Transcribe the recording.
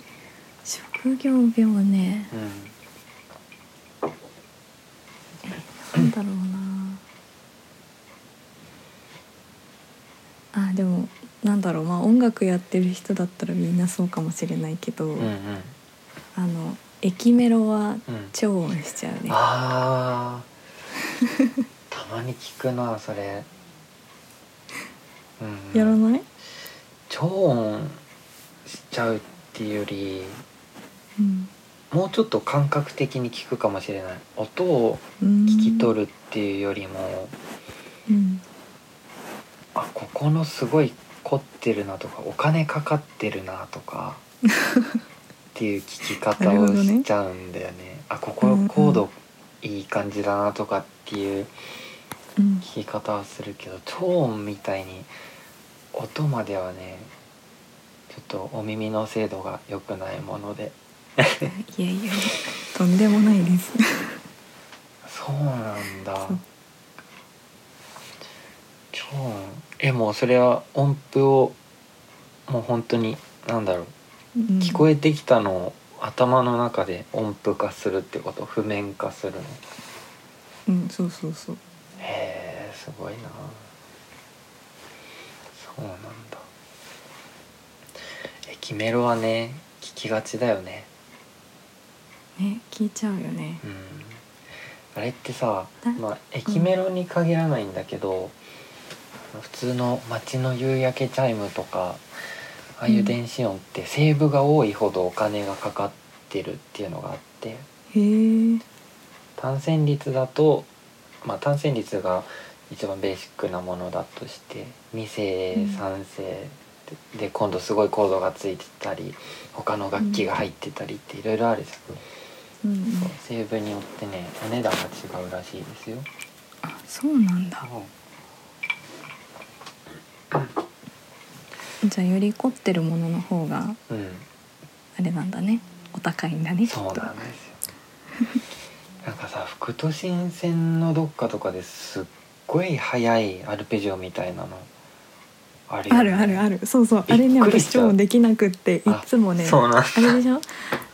職業病ねうん、なんだろうなあでもなんだろうまあ音楽やってる人だったらみんなそうかもしれないけど、うんうんあの駅メロはうん超音しちゃうねあ ーたまに聞くなそれ、うん、やらない、超音しちゃうっていうよりうんもうちょっと感覚的に聞くかもしれない音をうん、聞き取るっていうよりも、うんあここのすごい凝ってるなとかお金かかってるなと かっていう聞き方なるをほどねしちゃうんだよねあこうこんうんコードいい感じだなとかっていううん聞き方はするけど超音みたいに音まではねちょっとお耳の精度が良くないものでいやいやとんでもないですそうなんだそう超音えもうそれは音符をもう本当になんだろう聞こええてきたのを頭の中で音符化するってこと譜面化するのうんそうそうそうへえすごいなそうなんだ駅メロはね聞きがちだよねね聞いちゃうよねうんあれってさだまあ駅メロに限らないんだけど、普通の街の夕焼けチャイムとかああいう電子音ってセーブが多いほどお金がかかってるっていうのがあって、へえ単線率だと、まあ、単線率が一番ベーシックなものだとして2声うん3声でで今度すごいコードがついてたり他の楽器が入ってたりっていろいろあるじゃん、うんうんそうセーブによってねお値段が違うらしいですよあそうなんだじゃあより凝ってるものの方がうんあれなんだねお高いんだねきっそうとなんですよ なんかさ副都心線のどっかとかですっごい速いアルペジオみたいなのあるよねあるあるあるそうそうあれびねっくりした私超できなくっていあつもねそうなんだあれでしょ